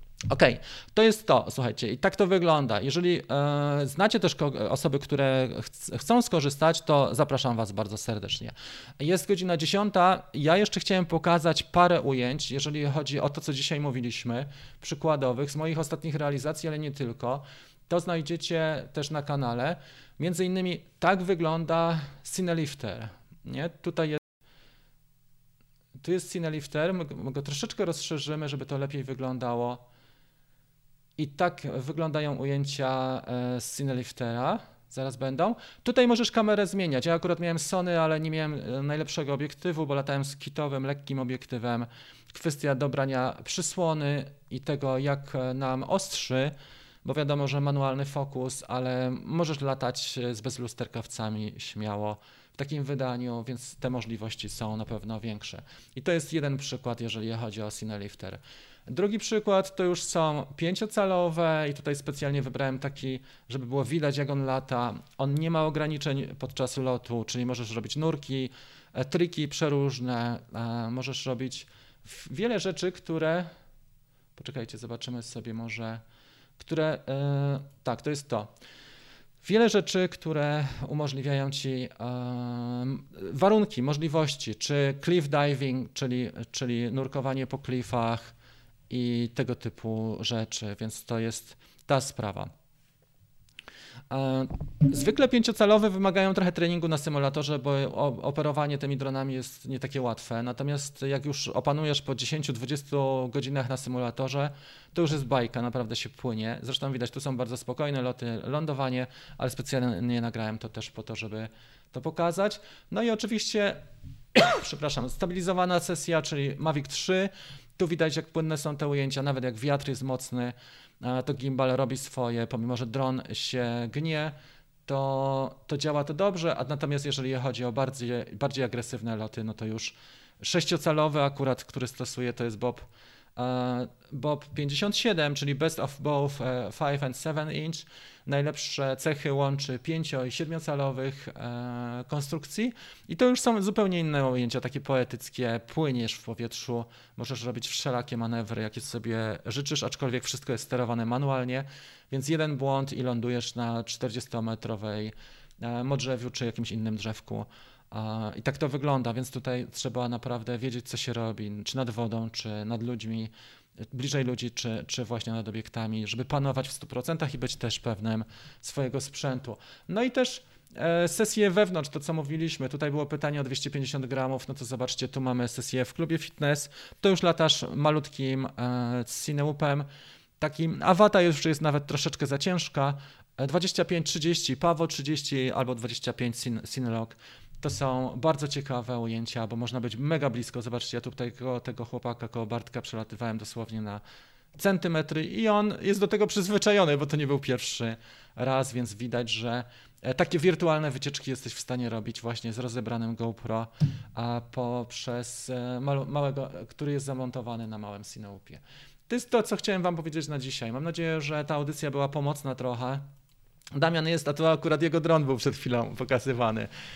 Okay, to jest to, słuchajcie, i tak to wygląda. Jeżeli e, znacie też osoby, które ch chcą skorzystać, to zapraszam Was bardzo serdecznie. Jest godzina 10. Ja jeszcze chciałem pokazać parę ujęć, jeżeli chodzi o to, co dzisiaj mówiliśmy, przykładowych z moich ostatnich realizacji, ale nie tylko. To znajdziecie też na kanale. Między innymi tak wygląda Cinelifter. Nie? Tutaj jest tu jest Cinelifter, my go troszeczkę rozszerzymy, żeby to lepiej wyglądało. I tak wyglądają ujęcia e, z Cineliftera. Zaraz będą. Tutaj możesz kamerę zmieniać. Ja akurat miałem Sony, ale nie miałem e, najlepszego obiektywu, bo latałem z kitowym, lekkim obiektywem. Kwestia dobrania przysłony i tego, jak e, nam ostrzy, bo wiadomo, że manualny fokus, ale możesz latać z bezlusterkowcami śmiało w takim wydaniu, więc te możliwości są na pewno większe. I to jest jeden przykład, jeżeli chodzi o Cinelifter. Drugi przykład to już są pięciocalowe i tutaj specjalnie wybrałem taki, żeby było widać jak on lata. On nie ma ograniczeń podczas lotu, czyli możesz robić nurki, e, triki przeróżne, e, możesz robić wiele rzeczy, które, poczekajcie, zobaczymy sobie może, które, e, tak, to jest to. Wiele rzeczy, które umożliwiają ci warunki, możliwości, czy cliff diving, czyli, czyli nurkowanie po klifach, i tego typu rzeczy, więc to jest ta sprawa. E, zwykle pięciocalowe wymagają trochę treningu na symulatorze, bo operowanie tymi dronami jest nie takie łatwe. Natomiast jak już opanujesz po 10-20 godzinach na symulatorze, to już jest bajka, naprawdę się płynie. Zresztą widać, tu są bardzo spokojne loty, lądowanie, ale specjalnie nagrałem to też po to, żeby to pokazać. No i oczywiście, przepraszam, stabilizowana sesja, czyli Mavic 3 tu widać, jak płynne są te ujęcia, nawet jak wiatr jest mocny, to gimbal robi swoje, pomimo że dron się gnie, to, to działa to dobrze, a natomiast jeżeli chodzi o bardziej, bardziej agresywne loty, no to już sześciocalowy akurat, który stosuję, to jest Bob Bob 57, czyli Best of Both 5 and 7 inch. Najlepsze cechy łączy 5 i 7-calowych konstrukcji i to już są zupełnie inne ujęcia, takie poetyckie, płyniesz w powietrzu, możesz robić wszelakie manewry, jakie sobie życzysz, aczkolwiek wszystko jest sterowane manualnie, więc jeden błąd i lądujesz na 40-metrowej modrzewiu czy jakimś innym drzewku. I tak to wygląda, więc tutaj trzeba naprawdę wiedzieć, co się robi, czy nad wodą, czy nad ludźmi, bliżej ludzi, czy, czy właśnie nad obiektami, żeby panować w 100% i być też pewnym swojego sprzętu. No i też e, sesje wewnątrz, to co mówiliśmy, tutaj było pytanie o 250 gramów, no to zobaczcie, tu mamy sesję w klubie fitness, to już latasz malutkim e, Cineupem, taki Awata już jest nawet troszeczkę za ciężka, 25-30, Pawo 30 albo 25 Cinelog. To są bardzo ciekawe ujęcia, bo można być mega blisko. Zobaczcie, ja tutaj koło tego chłopaka, koło Bartka przelatywałem dosłownie na centymetry i on jest do tego przyzwyczajony, bo to nie był pierwszy raz, więc widać, że e, takie wirtualne wycieczki jesteś w stanie robić właśnie z rozebranym GoPro a poprzez e, małego, który jest zamontowany na małym Cineupie. To jest to, co chciałem Wam powiedzieć na dzisiaj. Mam nadzieję, że ta audycja była pomocna trochę. Damian jest, a to akurat jego dron był przed chwilą pokazywany.